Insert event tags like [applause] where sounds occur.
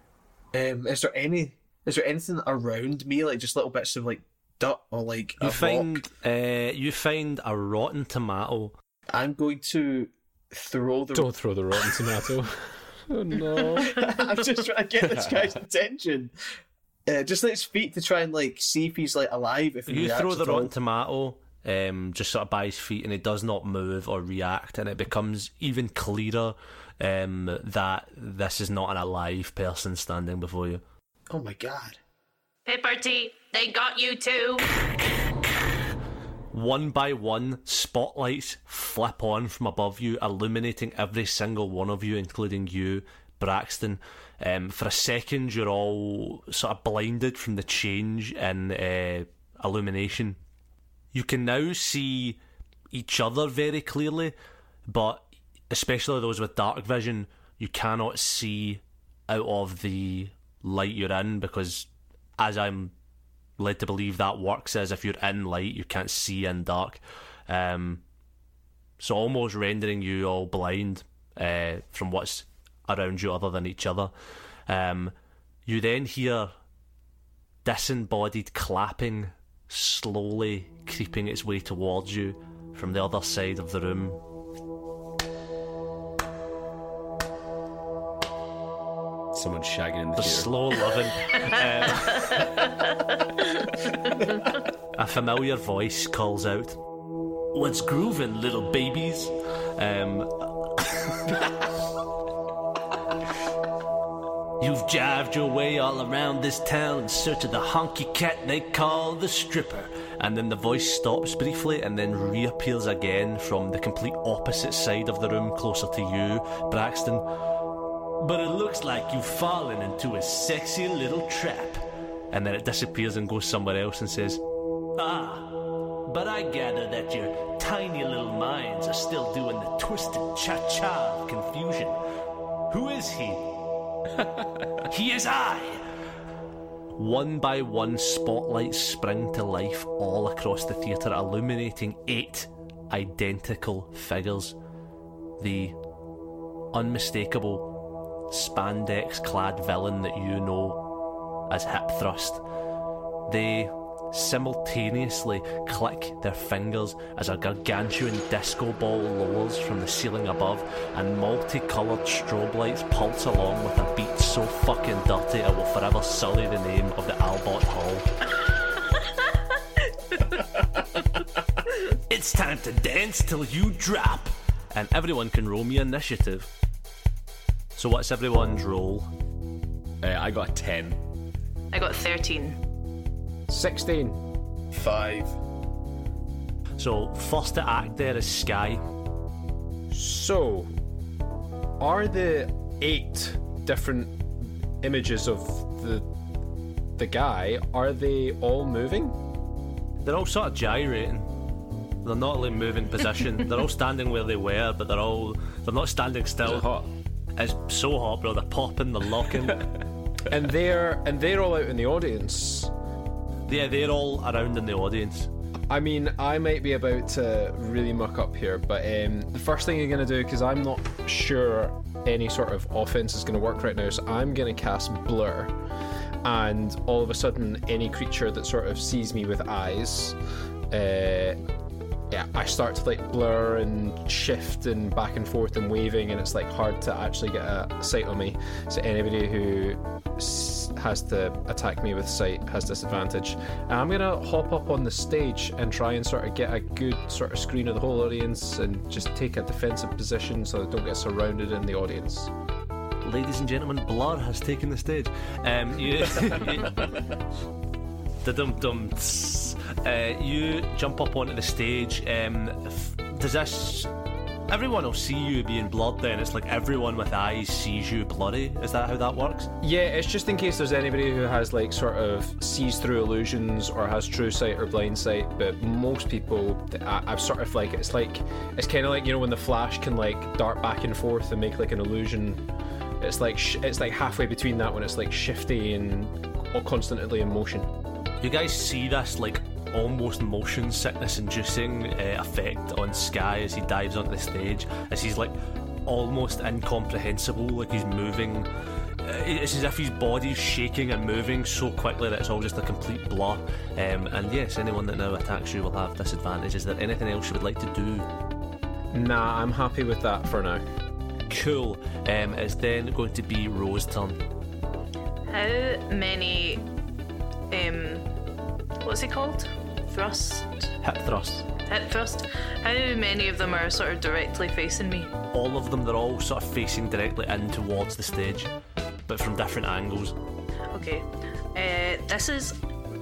Um, is there any is there anything around me like just little bits of like dirt or like a You rock? find uh, you find a rotten tomato. I'm going to throw the. Don't throw the rotten tomato. [laughs] [laughs] oh no. I'm just trying to get this guy's [laughs] attention. Uh, just at his feet to try and like see if he's like alive. If he You throw the rotten tomato, um, just sort of by his feet, and it does not move or react, and it becomes even clearer um, that this is not an alive person standing before you. Oh my god! Pipperty, they got you too. One by one, spotlights flip on from above you, illuminating every single one of you, including you, Braxton. Um, for a second, you're all sort of blinded from the change in uh, illumination. You can now see each other very clearly, but especially those with dark vision, you cannot see out of the light you're in because, as I'm led to believe, that works as if you're in light, you can't see in dark. Um, so almost rendering you all blind uh, from what's around you other than each other. Um, you then hear disembodied clapping slowly creeping its way towards you from the other side of the room. Someone shagging in the The theater. slow loving. uh, [laughs] a familiar voice calls out, What's grooving, little babies? Um, [laughs] You've jived your way all around this town in search of the honky cat they call the stripper. And then the voice stops briefly and then reappears again from the complete opposite side of the room, closer to you, Braxton. But it looks like you've fallen into a sexy little trap. And then it disappears and goes somewhere else and says, Ah, but I gather that your tiny little minds are still doing the twisted cha cha of confusion. Who is he? [laughs] he is I! One by one, spotlights spring to life all across the theatre, illuminating eight identical figures. The unmistakable spandex clad villain that you know as Hip Thrust. They simultaneously click their fingers as a gargantuan disco ball lowers from the ceiling above and multicoloured strobe lights pulse along with a beat so fucking dirty it will forever sully the name of the Albert Hall. [laughs] it's time to dance till you drop! And everyone can roll me initiative. So what's everyone's roll? Uh, I got a 10. I got 13. 16. Five. So first to act there is Sky. So, are the eight different images of the the guy are they all moving? They're all sort of gyrating. They're not like moving position. [laughs] they're all standing where they were, but they're all they're not standing Is still. it hot? It's so hot, bro. They're popping, they're locking. [laughs] and they're and they're all out in the audience. yeah, they're all around in the audience. I mean, I might be about to really muck up here, but um, the first thing you're going to do, because I'm not sure any sort of offense is going to work right now, so I'm going to cast Blur. And all of a sudden, any creature that sort of sees me with eyes, uh, yeah, I start to like blur and shift and back and forth and waving, and it's like hard to actually get a sight on me. So anybody who has to attack me with sight has disadvantage. And I'm gonna hop up on the stage and try and sort of get a good sort of screen of the whole audience and just take a defensive position so I don't get surrounded in the audience. Ladies and gentlemen, Blur has taken the stage. Um, you, the dum dum. Uh, you jump up onto the stage. Um, f- does this? Everyone will see you being blurred. Then it's like everyone with eyes sees you blurry. Is that how that works? Yeah, it's just in case there's anybody who has like sort of sees through illusions or has true sight or blind sight. But most people, I, I've sort of like it's like it's kind of like you know when the flash can like dart back and forth and make like an illusion. It's like sh- it's like halfway between that when it's like shifty and constantly in motion. You guys see this like almost motion sickness inducing uh, effect on Sky as he dives onto the stage, as he's like almost incomprehensible, like he's moving. Uh, it's as if his body's shaking and moving so quickly that it's all just a complete blur. Um, and yes, anyone that now attacks you will have disadvantage. Is there anything else you would like to do? Nah, I'm happy with that for now. Cool. Um, it's then going to be Rose's turn. How many, um, what's it called? Thrust? Hip thrust. Hip thrust? How many of them are sort of directly facing me? All of them, they're all sort of facing directly in towards the stage, but from different angles. Okay. Uh, this is